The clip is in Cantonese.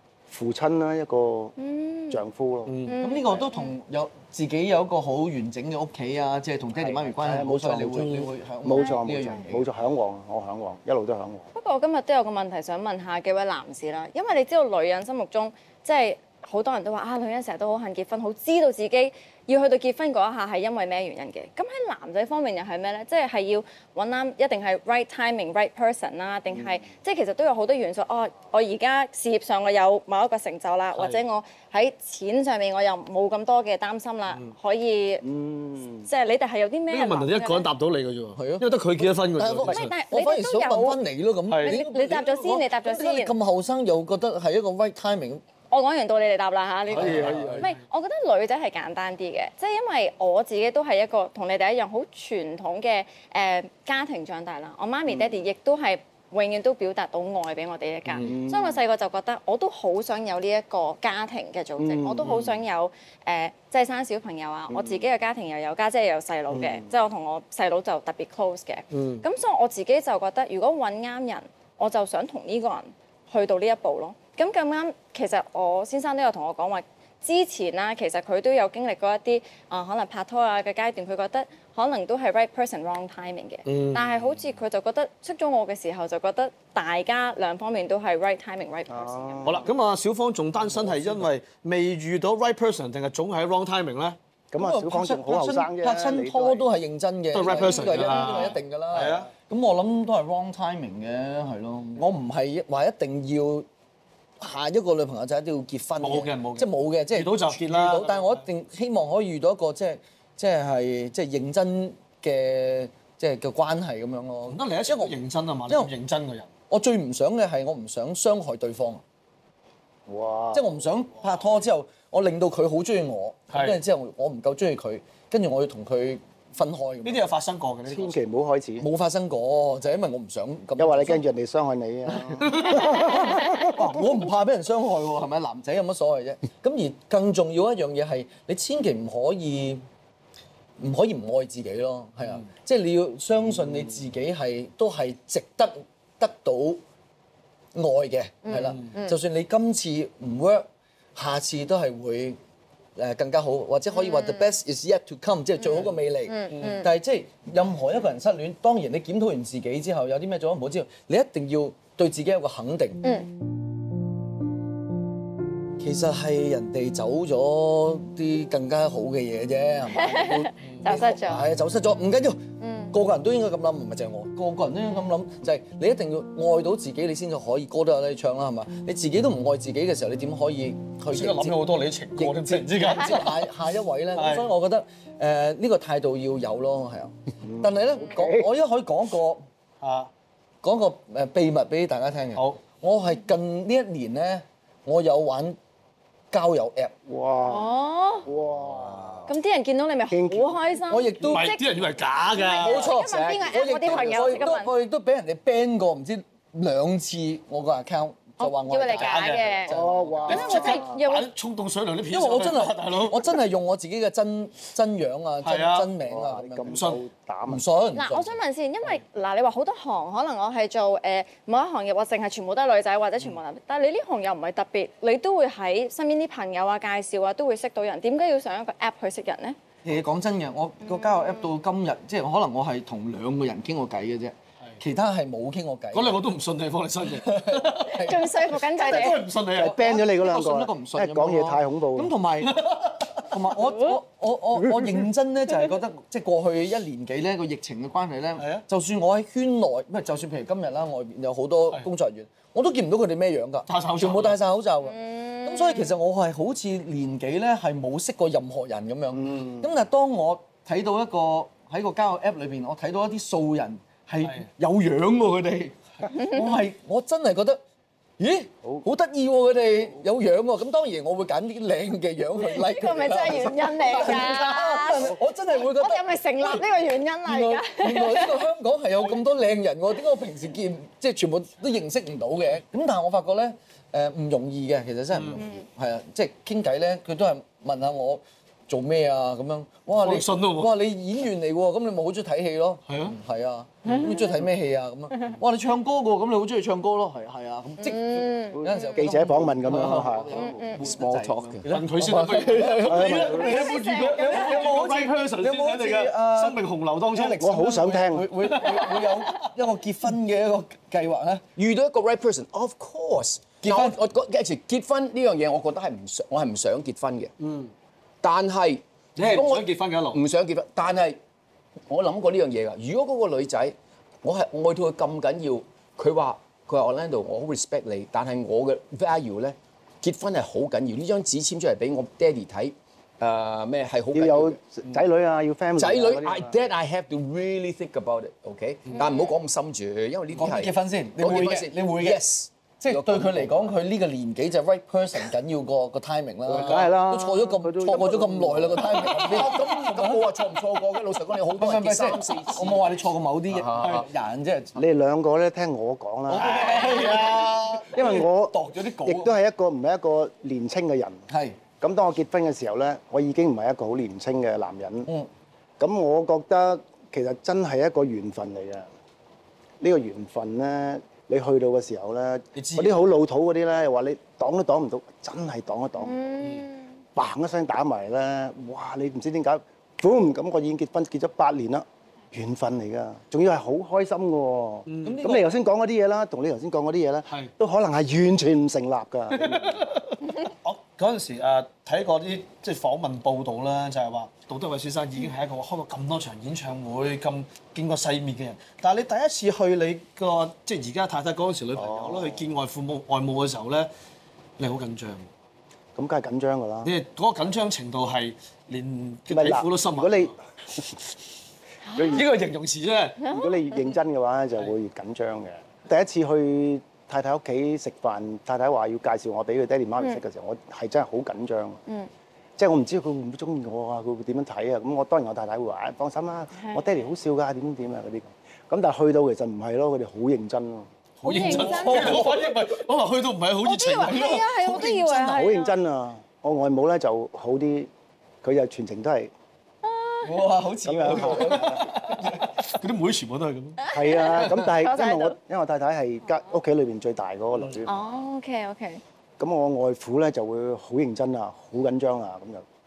父親啦，一個丈夫咯。咁呢個都同有自己有一個好完整嘅屋企啊，即係同爹哋媽咪關係係冇錯冇錯，你會你冇錯會向往冇錯呢冇一樣錯嘢冇。錯，向往我向往，一路都向往。不過我今日都有個問題想問下幾位男士啦，因為你知道女人心目中即係好多人都話啊，女人成日都好恨結婚，好知道自己要去到結婚嗰一下係因為咩原因嘅。 咁喺男仔方面又係咩呢？即係係要揾啱，一定係 right timing、right person 啦，定係即係其實都有好多元素。哦，我而家事業上我有某一個成就啦，或者我喺錢上面我又冇咁多嘅擔心啦，可以嗯即係你哋係有啲咩呢個問題一個人諗嘅呢答到你嘅啫喎，係啊因為得佢結咗婚嘅啫但係我喎。啊其喂實但係我你反而都想有問翻你咯咁。你你答咗先你答咗點解你先咁後生又覺得係一個 right timing，我講完到你哋答啦嚇，呢個可以可以可以唔係，我覺得女仔係簡單啲嘅，即係因為我自己都係一個同你哋一樣好傳統嘅誒、呃家庭長大啦。我媽咪爹哋亦都係永遠都表達到愛俾我哋一家，所以我細個就覺得我都好想有呢一個家庭嘅組織，我都好想有誒、呃即係生小朋友啊，我自己嘅家庭又有家姐又有細佬嘅，即係我同我細佬就特別 close 嘅。咁、所以我自己就覺得，如果揾啱人，我就想同呢個人。去到呢一步咯。咁咁啱，其實我先生都有同我講話，之前啦，其實佢都有經歷過一啲啊、可能拍拖啊嘅階段，佢覺得可能都係 right person wrong timing 嘅。但係好似佢就覺得識咗我嘅時候，就覺得大家兩方面都係 right timing right person 咁。好啦，咁啊，小芳仲單身係因為未遇到 right person 定係總係 wrong timing 咧？咁啊，小芳仲好後生啫，拍親拖都係認真嘅，都係 represent 呢個一㗎啦呢個一定㗎啦。係啊，咁我諗都係 wrong timing 嘅，係咯。我唔係話一定要下一個女朋友就一定要結婚冇嘅冇嘅即係冇嘅，即係遇到就結啦遇到但係我一定希望可以遇到一個即係即係係即係認真嘅即係嘅關係咁樣咯唔。得你一次我認真啊嘛，你咁認真嘅人，我最唔想嘅係我唔想傷害對方啊。哇即係！我唔想拍拖之後，我令到佢好中意我，係跟住之後我唔夠中意佢，跟住我要同佢分開咁呢樣。啲有發生過嘅呢千啲。祈唔好開始，冇發生過，就係因為我唔想咁。又話你驚住人哋傷 害你啊！哇啊我唔怕俾人傷害喎，係咪？男仔有乜所謂啫？咁而更重要一樣嘢係，你千祈唔可以唔可以唔愛自己咯，係啊，即係你要相信你自己係都係值得得到愛嘅，係啦。就算你今次唔 work，下次都係會誒更加好，或者可以話 the best is yet to come，即係最好嘅未嚟。但係即係任何一個人失戀，當然你檢討完自己之後有啲咩做得唔好之後，你一定要對自己有個肯定。其實係人哋走咗啲更加好嘅嘢啫，係咪？走失咗係啊走失咗，唔緊要。個個人都應該咁諗，唔係淨係我，個個人都應該咁諗，就係、你一定要愛到自己，你先至可以歌都有得你唱啦，係嘛？你自己都唔愛自己嘅時候，你點可以去即刻迎諗接咗好多你啲情歌添，突然之間迎。接 下下一位咧，係所以我覺得誒呢、個態度要有咯，係啊。嗯但係咧，講我依家可以講個。啊，講個誒秘密俾大家聽嘅。好，我係近呢一年咧，我有玩交友 app，哇哦，哇！咁啲人見到你咪好開心。我亦都唔係啲人以為假㗎。冇錯，今日邊個 app 我啲朋友我今亦都日我亦都俾人哋 ban 過唔知兩次我個 account，就話以我為你係假假嘅，嘅哦，哇！因為我真係又擺沖凍水涼啲片因上為去，我真 大佬係，我真係用我自己嘅真真樣啊、真係啊真名啊咁樣，咁夠膽唔啊！信唔嗱，我信想。問先，因為嗱，你話好多行，可能我係做誒某一行業，我淨係全部都係女仔或者全部嗯男，但係你呢行又唔係特別，你都會喺身邊啲朋友啊、介紹啊，都會識到人，點解要上一個 app 去識人呢？其實講真嘅，我個交友 app 到今日，即係可能我係同兩個人傾過偈嘅啫，其他嗯係冇傾過偈。嗰兩個都唔信你，放你身嘅， 仲說服緊真佢係都哋，係唔信你就啊！ ban 咗你嗰兩一個個信啦一個唔信因為講嘢太恐怖啦咁同埋同埋我我我我我認真咧，就係覺得即係過去一年幾咧個疫情嘅關係係咧啊，就算我喺圈內，唔係就算譬如今日啦，外邊有好多工作人員，我都見唔到佢哋咩樣戴晒口罩㗎，全部戴晒口罩㗎。咁所以其實我係好似年紀咧係冇識過任何人咁樣。咁但係當我睇到一個喺個交友 app 裏邊，我睇到一啲素人係係有樣喎佢哋，我嗯係我真係覺得。咦，好得意喎！佢哋有樣喎，咁當然我會揀啲靚嘅樣去 like 呢個咪佢真係啦原因嚟 㗎。我真係會覺我哋係得咪成立呢個原因啊？原而家來原來呢個香港係有咁多靚人喎，點解我平時見唔即係全部都認識唔到嘅？咁但係我發覺咧，誒唔容易嘅，其實真係唔容易，係啊，即係傾偈咧，佢都係問下我做咩啊咁樣。哇，你放信咯喎哇你演員嚟喎，咁你咪好中意睇戲咯？係啊嗯，係啊，咁你中意睇咩戲啊？咁啊，哇你唱歌嘅喎，咁你好中意唱歌咯？係啊係啊，咁即係有陣時候嗯記者訪問咁樣咯啊嚇。 small talk 嘅。問佢先啦，不如你呢你有冇遇過？你有冇好似呃 person 先喺你嘅生命洪流當中？我好想聽啊會會會會有一個結婚嘅一個計劃咧。遇到一個 right person，of course。結嗱婚我我覺 actually 結婚呢樣嘢，我覺得係唔想，我係唔想結婚嘅。嗯。但係，你係如唔果我想結婚嘅一路？唔想結婚，但係我諗過呢樣嘢㗎。如果嗰個女仔，我係愛到佢咁緊要，佢話佢話 Orlando，我好 respect 你，但係我嘅 value 咧，結婚係好緊要。呢張紙簽出嚟俾我爹哋睇，誒咩係好緊要要有嘅。仔女啊，要 family 啊仔女嗰啲啊，I that I have to really think about it，OK？但唔好講咁深住，因為呢啲講係結婚先你講結會嘅婚先你會嘅 Yes。即係對佢嚟講，佢呢個年紀就 right person 緊要過個 timing 啦。啊梗係啦都錯咗佢咁都錯過咗咁耐啦個 timing。你咁咁冇話錯唔錯過嘅，老實講，你好多人結三四次。我冇話你錯過某啲啊人，即係你哋兩個咧聽我講啦，係啊，因為我度咗啲稿亦都係一個唔係一個年青嘅人。係咁當我結婚嘅時候咧，我已經唔係一個好年青嘅男人。嗯咁我覺得其實真係一個緣分嚟嘅。呢個緣分咧，你去到嘅時候咧，你知嗰啲好老土嗰啲咧，又話你擋都擋唔到，真係擋一擋。砰一聲打埋咧，哇！你唔知點解 boom 咁，我已經結婚結咗八年啦，緣分嚟噶，仲要係好開心嘅喎。咁、你頭先講嗰啲嘢啦，同你頭先講嗰啲嘢咧係，都可能係完全唔成立㗎。我嗰陣時誒睇過啲即係訪問報道啦，就係話杜德偉先生已經係一個開過咁多場演唱會、咁見過世面嘅人。但係你第一次去你個即係而家太太嗰陣時女朋友啦，去見外父母外母嘅時候咧，你係好緊張。咁梗係緊張㗎啦你。係嗰個緊張程度係連唔條係底嗱褲都濕埋。如果你呢個形容詞啫，如果你越認真嘅話咧，就會越緊張 嘅。第一次去太太屋企食飯，太太話要介紹我俾佢爹哋媽咪識嘅時候，我係真係好緊張。嗯，即係我唔知佢會唔會中意我啊，佢會點樣睇啊？咁我當然我太太會話：唉放心啦，我爹哋好笑㗎，點點點啊嗰啲咁。咁但係去到其實唔係咯，佢哋好認真咯，好認真。啊好認真我反應咪我話去到唔係好熱我都以情為係啊，係我都以為係。好認。真啊！我外母咧就好啲，佢就全程都係哇，好似啊咁樣行。佢啲妹全部都係咁。係啊，咁但坐晒係因為我喺度因為我太哦太係家屋企裏邊最大嗰個女。哦，OK OK，咁我外父咧就會好認真啊，好緊張啊，咁就